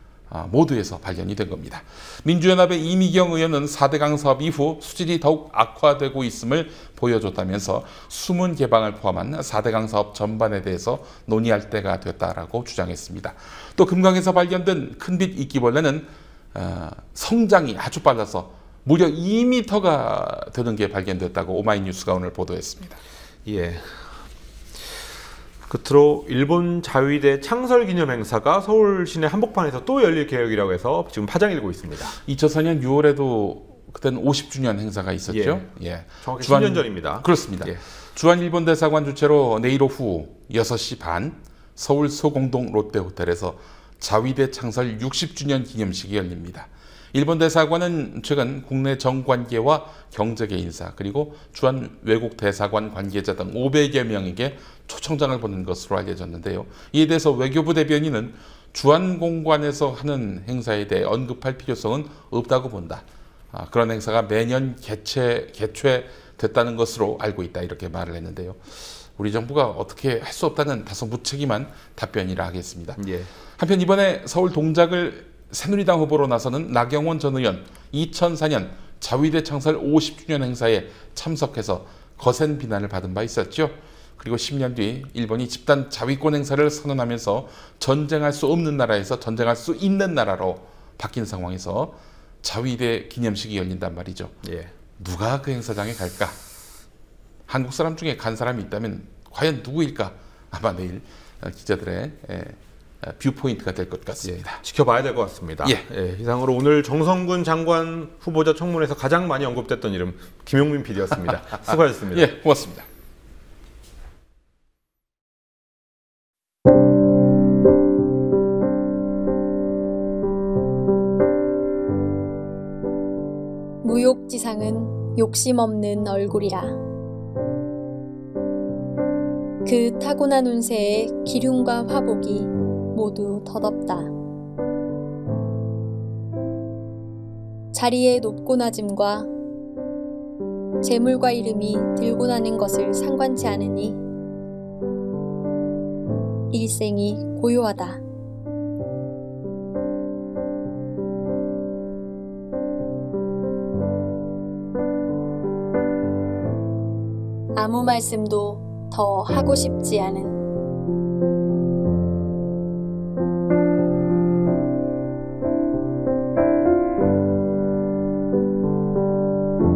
아, 모두에서 발견이 된 겁니다. 민주연합의 이미경 의원은 4대강 사업 이후 수질이 더욱 악화되고 있음을 보여줬다면서 수문 개방을 포함한 4대강 사업 전반에 대해서 논의할 때가 됐다라고 주장했습니다. 또 금강에서 발견된 큰빛 이끼벌레는 어, 성장이 아주 빨라서 무려 2m가 되는 게 발견됐다고 오마이뉴스가 오늘 보도했습니다. 예. 끝으로 일본 자위대 창설 기념 행사가 서울 시내 한복판에서 또 열릴 계획이라고 해서 지금 파장이 일고 있습니다. 2004년 6월에도 그때는 50주년 행사가 있었죠. 예. 정확히 주한- 10년 전입니다. 그렇습니다. 예. 주한 일본 대사관 주최로 내일 오후 6시 반 서울 소공동 롯데 호텔에서 자위대 창설 60주년 기념식이 열립니다. 일본 대사관은 최근 국내 정관계와 경제계 인사 그리고 주한 외국 대사관 관계자 등 500여 명에게 초청장을 보낸 것으로 알려졌는데요. 이에 대해서 외교부 대변인은 주한 공관에서 하는 행사에 대해 언급할 필요성은 없다고 본다. 아, 그런 행사가 매년 개최 개최됐다는 것으로 알고 있다 이렇게 말을 했는데요. 우리 정부가 어떻게 할 수 없다는 다소 무책임한 답변이라 하겠습니다. 예. 한편 이번에 서울 동작을 새누리당 후보로 나서는 나경원 전 의원 2004년 자위대 창설 50주년 행사에 참석해서 거센 비난을 받은 바 있었죠. 그리고 10년 뒤 일본이 집단 자위권 행사를 선언하면서 전쟁할 수 없는 나라에서 전쟁할 수 있는 나라로 바뀐 상황에서 자위대 기념식이 열린단 말이죠. 예. 누가 그 행사장에 갈까? 한국 사람 중에 간 사람이 있다면 과연 누구일까? 아마 내일 어, 기자들의 에, 어, 뷰포인트가 될 것 같습니다. 지켜봐야 될 것 같습니다. 예. 이상으로 오늘 정성군 장관 후보자 청문회에서 가장 많이 언급됐던 이름 김용민 PD였습니다. 수고하셨습니다. 예, 고맙습니다. 무욕지상은 욕심 없는 얼굴이라. 그 타고난 운세에 기륭과 화복이 모두 덧없다. 자리의 높고 낮음과 재물과 이름이 들고 나는 것을 상관치 않으니 일생이 고요하다. 아무 말씀도 더 하고 싶지 않은